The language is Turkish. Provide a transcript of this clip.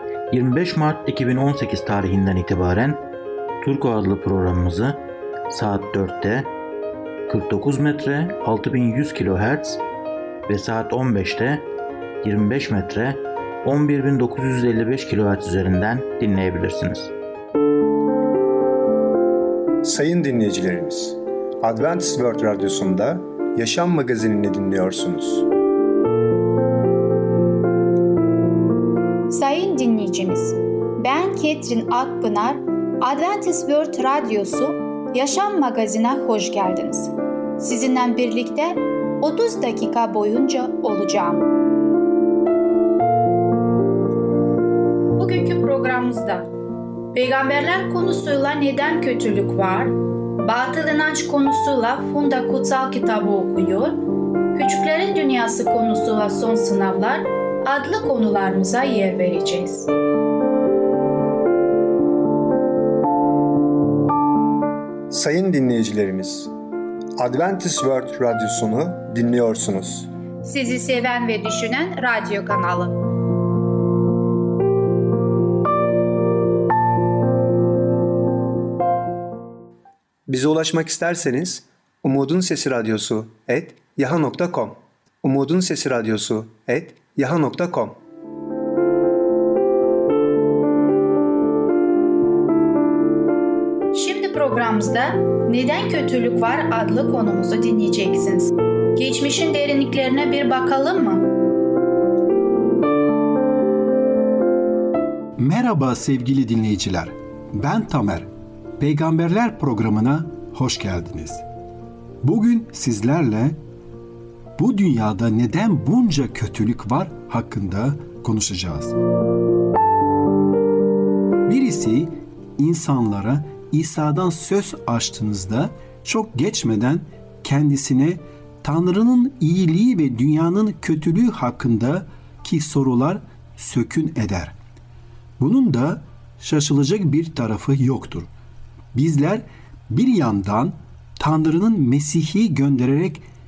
25 Mart 2018 tarihinden itibaren Turko adlı programımızı saat 4'te 49 metre 6100 kHz ve saat 15'te 25 metre 11955 kHz üzerinden dinleyebilirsiniz. Sayın dinleyicilerimiz, Adventist World Radyosu'nda Yaşam Magazinini dinliyorsunuz. Ketrin Akpınar, Adventist World Radyosu Yaşam Magazin'e hoş geldiniz. Sizinle birlikte 30 dakika boyunca olacağım. Bugünkü programımızda Peygamberler konusuyla neden kötülük var? Batıl inanç konusuyla Funda Kutsal kitabı okuyor. Küçüklerin Dünyası konusuyla son sınavlar adlı konularımıza yer vereceğiz. Sayın dinleyicilerimiz, Adventist World Radyosunu dinliyorsunuz. Sizi seven ve düşünen radyo kanalı. Bize ulaşmak isterseniz Umutun Sesi Radyosu et yaha.com Umutun Sesi Radyosu et yaha.com programımızda Neden Kötülük Var adlı konumuzu dinleyeceksiniz. Geçmişin derinliklerine bir bakalım mı? Merhaba sevgili dinleyiciler. Ben Tamer. Peygamberler programına hoş geldiniz. Bugün sizlerle bu dünyada neden bunca kötülük var hakkında konuşacağız. Birisi insanlara İsa'dan söz açtığınızda çok geçmeden kendisine Tanrı'nın iyiliği ve dünyanın kötülüğü hakkında ki sorular sökün eder. Bunun da şaşılacak bir tarafı yoktur. Bizler bir yandan Tanrı'nın Mesih'i göndererek